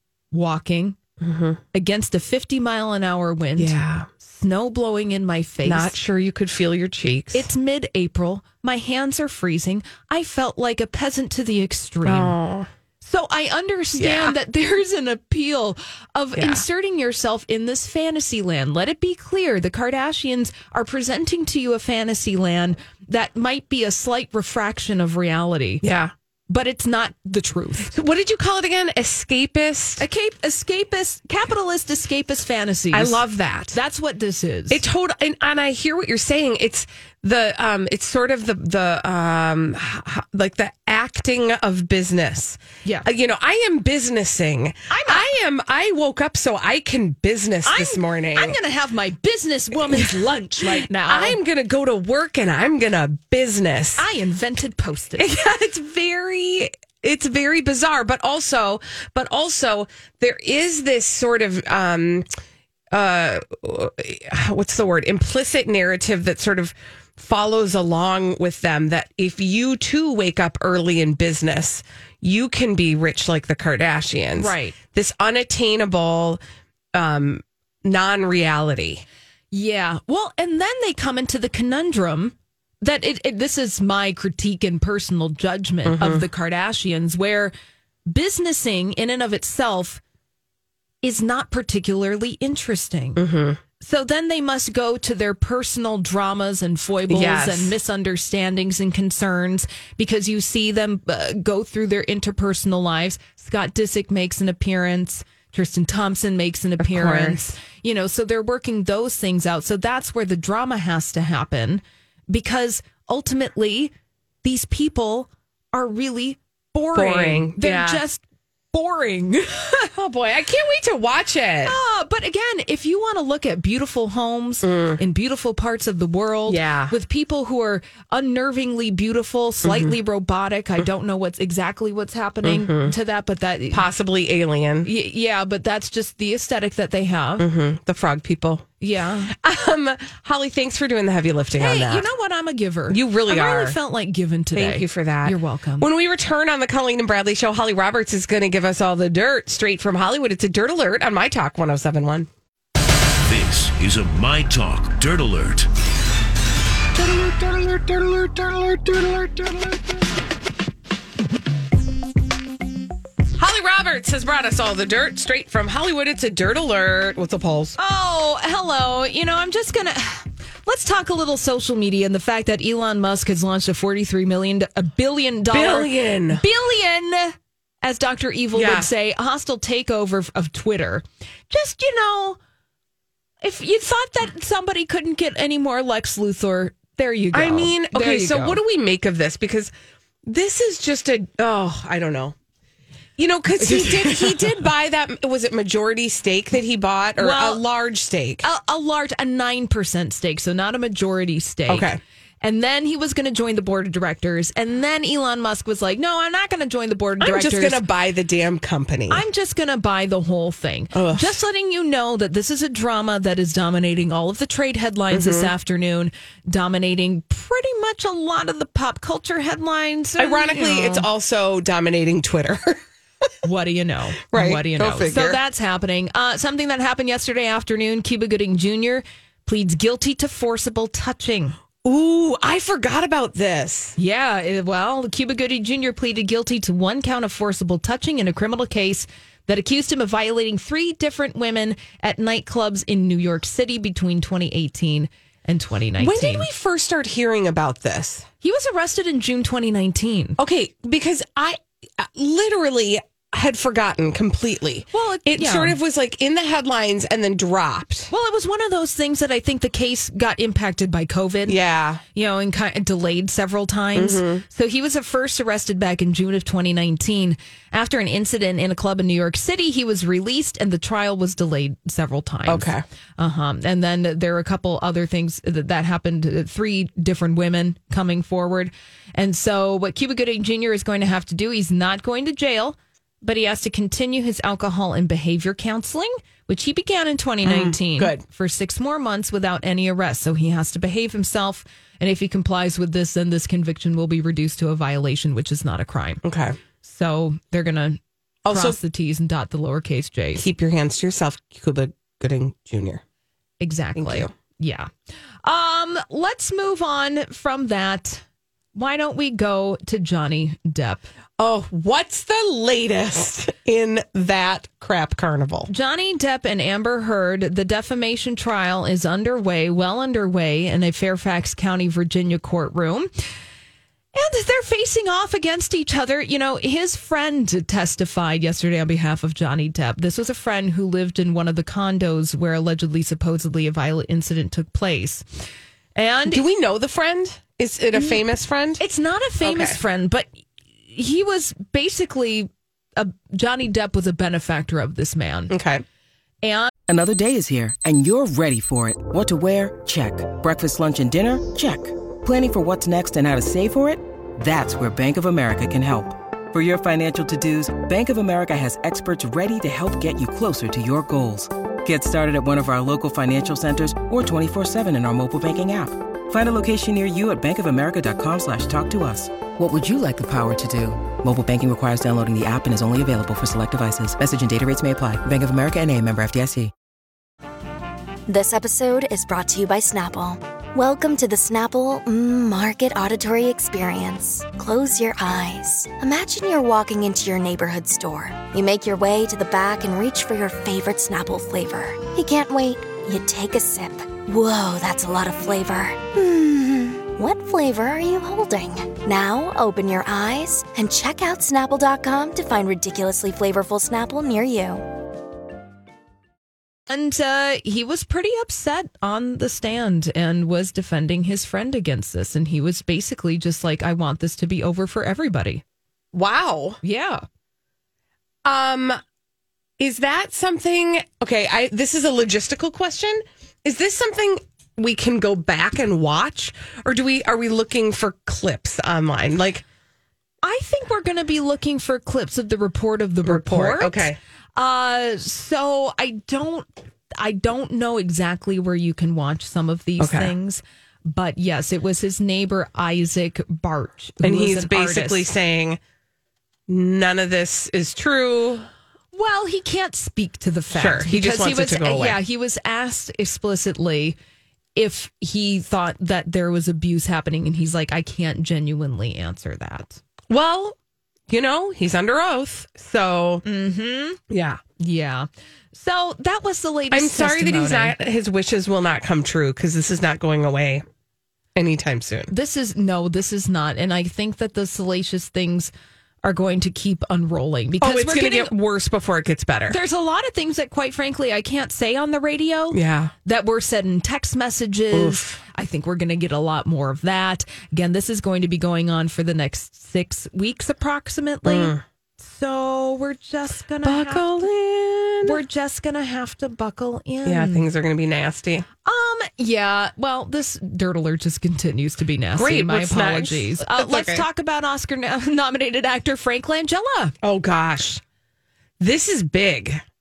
walking against a fifty mile an hour wind, Mm-hmm. Yeah. snow blowing in my face. Not sure you could feel your cheeks. it's mid April. My hands are freezing. I felt like a peasant to the extreme. oh. So I understand that there's an appeal of Yeah. inserting yourself in this fantasy land. Let it be clear the Kardashians are presenting to you a fantasy land that might be a slight refraction of reality, Yeah. but it's not the truth. So what did you call it again? Escapist. Escape, escapist, capitalist escapist fantasies. I love that. That's what this is. It told and, and I hear what you're saying. It's the um it's sort of the the um h- like the acting of business Yeah. Uh, you know i am businessing i'm i am i woke up so i can business this I'm- morning I'm going to have my businesswoman's lunch right now. i'm gonna go to work and i'm gonna business I invented post-it. yeah, it's very it's very bizarre, but also but also there is this sort of um uh what's the word? implicit narrative that sort of follows along with them that if you too wake up early in business, you can be rich like the Kardashians. Right. This unattainable um non-reality. yeah. Well, and then they come into the conundrum that it, it this is my critique and personal judgment of the Kardashians where businessing in and of itself is not particularly interesting. So then they must go to their personal dramas and foibles Yes. and misunderstandings and concerns because you see them uh, go through their interpersonal lives. Scott Disick makes an appearance. Tristan Thompson makes an appearance. You know, so they're working those things out. So that's where the drama has to happen because ultimately these people are really boring. Boring, They're yeah. just boring. Oh boy, I can't wait to watch it. Ah, but again, if you want to look at beautiful homes in beautiful parts of the world, Mm. Yeah. with people who are unnervingly beautiful, slightly Mm-hmm. robotic, I don't know what's exactly what's happening to that, but that, y- Possibly alien, yeah, but that's just the aesthetic that they have. the frog people. Yeah. Um, Holly, thanks for doing the heavy lifting on that. Hey, you know what? I'm a giver. You really I are. really felt like giving today. Thank you for that. You're welcome. When we return on the Colleen and Bradley show, Holly Roberts is going to give us all the dirt straight from Hollywood. It's a dirt alert on My Talk 1071. This is a My Talk Dirt Alert. Holly Roberts has brought us all the dirt straight from Hollywood. It's a dirt alert. What's the pulse? Oh, hello. You know, I'm just gonna let's talk a little social media and the fact that Elon Musk has launched a 43 million a billion dollar Billion. billion as Dr. Evil Yeah. would say, a hostile takeover of Twitter. Just, you know, if you thought that somebody couldn't get any more Lex Luthor, there you go. I mean, There okay, you so go. what do we make of this? Because this is just a oh, I don't know. You know, because he did he did buy that was it majority stake that he bought or a Well, large stake? a, a large a 9% stake so not a majority stake Okay. and then he was going to join the board of directors and then elon musk was like no i'm not going to join the board of I'm directors just gonna buy the damn company. I'm just going to buy the whole thing. Just letting you know that this is a drama that is dominating all of the trade headlines Mm-hmm. this afternoon, dominating pretty much a lot of the pop culture headlines. and, you Ironically, know. it's also dominating Twitter. What do you know? Right. What do you Go know? figure. So that's happening. Uh, something that happened yesterday afternoon Cuba Gooding Jr. pleads guilty to forcible touching. Ooh, I forgot about this. Yeah, eh, well, Cuba Gooding Jr. pleaded guilty to one count of forcible touching in a criminal case that accused him of violating three different women at nightclubs in New York City between 2018 and 2019. When did we first start hearing about this? He was arrested in June 2019. Okay, because I uh, literally had forgotten completely. Well, it- it yeah. sort of was like in the headlines and then dropped. Well, it was one of those things that I think the case got impacted by COVID. Yeah. you know, and kind of delayed several times. So he was at first arrested back in June of 2019 after an incident in a club in New York City. He was released, and the trial was delayed several times. Okay. uh huh. And then there are a couple other things that, that happened. uh, Three different women coming forward, and so what Cuba Gooding Jr. is going to have to do, he's not going to jail. But he has to continue his alcohol and behavior counseling, which he began in 2019 Mm-hmm. good. for six more months without any arrest. So he has to behave himself. And if he complies with this, then this conviction will be reduced to a violation, which is not a crime. Okay. So they're going to Also- cross the T's and dot the lowercase J's. Keep your hands to yourself, Cuba Gooding Jr. Exactly. Thank you. Yeah. Um, let's move on from that. Why don't we go to Johnny Depp? Oh, what's the latest in that crap carnival? Johnny Depp and Amber Heard, the defamation trial is underway, well underway in a Fairfax County, Virginia courtroom. And they're facing off against each other. You know, his friend testified yesterday on behalf of Johnny Depp. This was a friend who lived in one of the condos where allegedly, supposedly, a violent incident took place. And Do we know the friend? Is Mm. it a famous friend? It's not a famous Okay. friend, but he was basically a Johnny Depp was a benefactor of this man. Okay. And Another day is here, and you're ready for it. What to wear? Check. Breakfast, lunch, and dinner? Check. Planning for what's next and how to save for it? That's where Bank of America can help. For your financial to dos, Bank of America has experts ready to help get you closer to your goals. Get started at one of our local financial centers or 24-7 in our mobile banking app. Find a location near you at bankofamerica.com slash talk to us. What would you like the power to do? Mobile banking requires downloading the app and is only available for select devices. Message and data rates may apply. Bank of America and a member FDIC. This episode is brought to you by Snapple. Welcome to the Snapple mm, Market Auditory Experience. Close your eyes. Imagine you're walking into your neighborhood store. You make your way to the back and reach for your favorite Snapple flavor. You can't wait. You take a sip. Whoa, that's a lot of flavor. Hmm. What flavor are you holding? Now open your eyes and check out Snapple.com to find ridiculously flavorful Snapple near you. and uh, he was pretty upset on the stand and was defending his friend against this. And he was basically just like, I want this to be over for everybody. Wow. Yeah. Um, is that something? Okay, I this is a logistical question. Is this something we can go back and watch, or do we are we looking for clips online? Like, I think we're going to be looking for clips of the report of the Report, report. okay. Uh, so I don't, I don't know exactly where you can watch some of these Okay. things, but yes, it was his neighbor Isaac Bart, who and is he's an basically artist. saying none of this is true. well, he can't speak to the fact. Sure, he just because wants it was, to go away. Yeah, he was asked explicitly if he thought that there was abuse happening, and he's like, I can't genuinely answer that. Well, you know, he's under oath, so yeah. Yeah. So that was the latest. I'm sorry that he's testimony. not. His wishes will not come true because this is not going away anytime soon. This is no, this is not. And I think that the salacious things are going to keep unrolling because Oh, it's we're going to getting get worse before it gets better. there's a lot of things that quite frankly I can't say on the radio Yeah. that were said in text messages. Oof. I think we're going to get a lot more of that. Again, this is going to be going on for the next 6 weeks approximately. So we're just going to Mm. Buckle in. We're just going to have to buckle in. Yeah, things are going to be nasty. Um. Yeah. Well, this dirt alert just continues to be nasty. Great, My what's apologies. next? Uh, That's let's okay. talk about Oscar-nominated actor Frank Langella. Oh gosh, this is big.